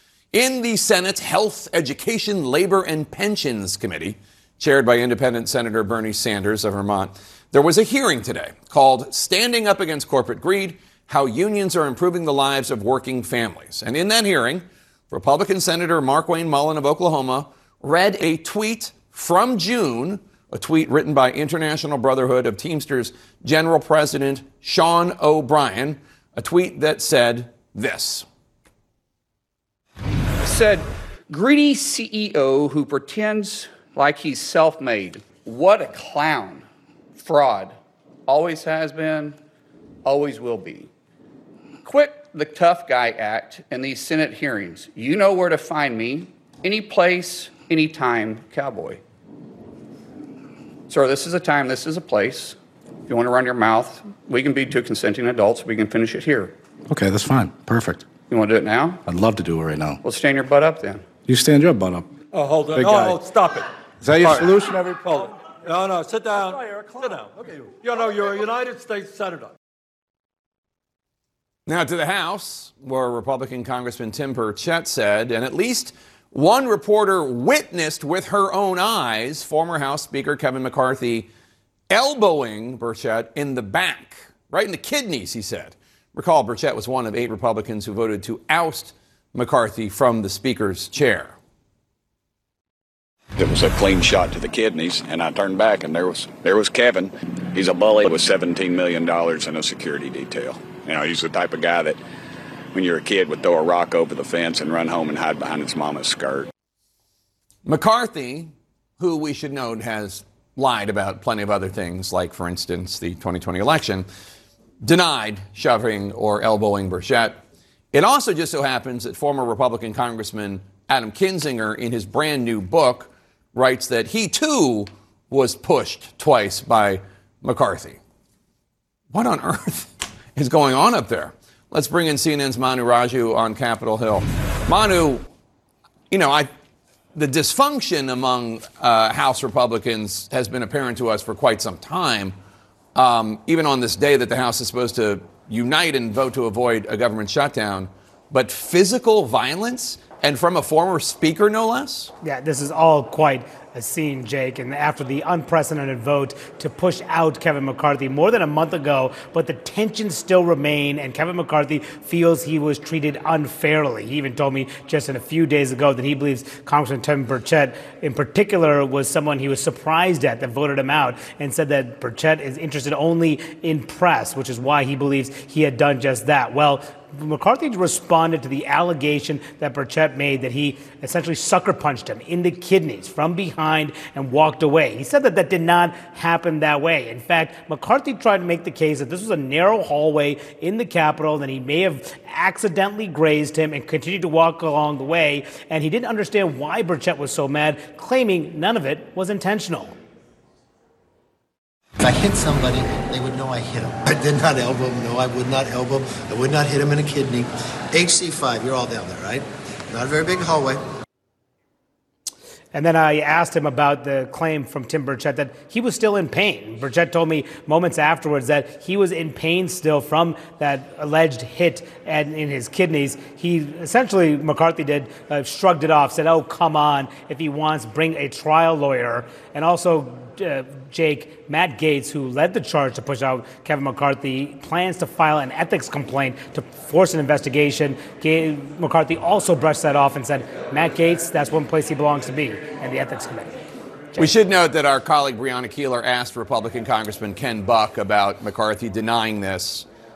In the Senate Health, Education, Labor, and Pensions Committee, chaired by independent Senator Bernie Sanders of Vermont, there was a hearing today called Standing Up Against Corporate Greed How Unions Are Improving the Lives of Working Families. And in that hearing, Republican Senator Markwayne Mullin of Oklahoma read a tweet from June, a tweet written by International Brotherhood of Teamsters General President Sean O'Brien, a tweet that said this. Said, greedy CEO who pretends like he's self made. What a clown. Fraud. Always has been, always will be. Quit the tough guy act in these Senate hearings. You know where to find me, any place, anytime, cowboy. Sir, this is a time, this is a place. If you want to run your mouth, we can be two consenting adults. We can finish it here. Okay, that's fine. Perfect. You want to do it now? I'd love to do it right now. Well, stand your butt up then. You stand your butt up. Oh, hold on. Big Oh, guy. oh, stop it. Is that your All right. solution, every Hold it. No, no, sit down. Sit down. Okay. You know, you're a United States Senator. Now to the House, where Republican Congressman Tim Burchett said, and at least one reporter witnessed with her own eyes former House Speaker Kevin McCarthy elbowing Burchett in the back, right in the kidneys, he said. Recall, Burchett was one of eight Republicans who voted to oust McCarthy from the Speaker's chair. It was a clean shot to the kidneys, and I turned back, and there was there was Kevin. He's a bully with 17 million dollars in a security detail. You know, he's the type of guy that, when you're a kid, would throw a rock over the fence and run home and hide behind his mama's skirt. McCarthy, who we should note has lied about plenty of other things, like, for instance, the 2020 election, denied shoving or elbowing Burchett. It also just so happens that former Republican Congressman Adam Kinzinger, in his brand new book, writes that he too was pushed twice by McCarthy. What on earth is going on up there? Let's bring in CNN's Manu Raju on Capitol Hill. Manu, you know, I, the dysfunction among uh, House Republicans has been apparent to us for quite some time. Um, even on this day that the House is supposed to unite and vote to avoid a government shutdown, but physical violence and from a former speaker, no less? Yeah, this is all quite a scene, Jake. And after the unprecedented vote to push out Kevin McCarthy more than a month ago, but the tensions still remain, and Kevin McCarthy feels he was treated unfairly. He even told me just in a few days ago that he believes Congressman Tim Burchett, in particular, was someone he was surprised at that voted him out, and said that Burchett is interested only in press, which is why he believes he had done just that. Well, McCarthy responded to the allegation that Burchett made that he essentially sucker punched him in the kidneys from behind and walked away. He said that that did not happen that way. In fact, McCarthy tried to make the case that this was a narrow hallway in the Capitol, and that he may have accidentally grazed him and continued to walk along the way. And he didn't understand why Burchett was so mad, claiming none of it was intentional. If I hit somebody, they would know I hit them. I did not elbow them. No, I would not elbow. I would not hit him in a kidney. HC5, you're all down there, right? Not a very big hallway. And then I asked him about the claim from Tim Burchett that he was still in pain. Burchett told me moments afterwards that he was in pain still from that alleged hit and in his kidneys. He essentially, McCarthy did, uh, shrugged it off, said, oh, come on, if he wants, bring a trial lawyer. And also, uh, Jake, Matt Gaetz, who led the charge to push out Kevin McCarthy, plans to file an ethics complaint to force an investigation. McCarthy also brushed that off and said, Matt Gaetz, that's one place he belongs to be, in the ethics committee. We should note that our colleague Brianna Keilar asked Republican Congressman Ken Buck about McCarthy denying this.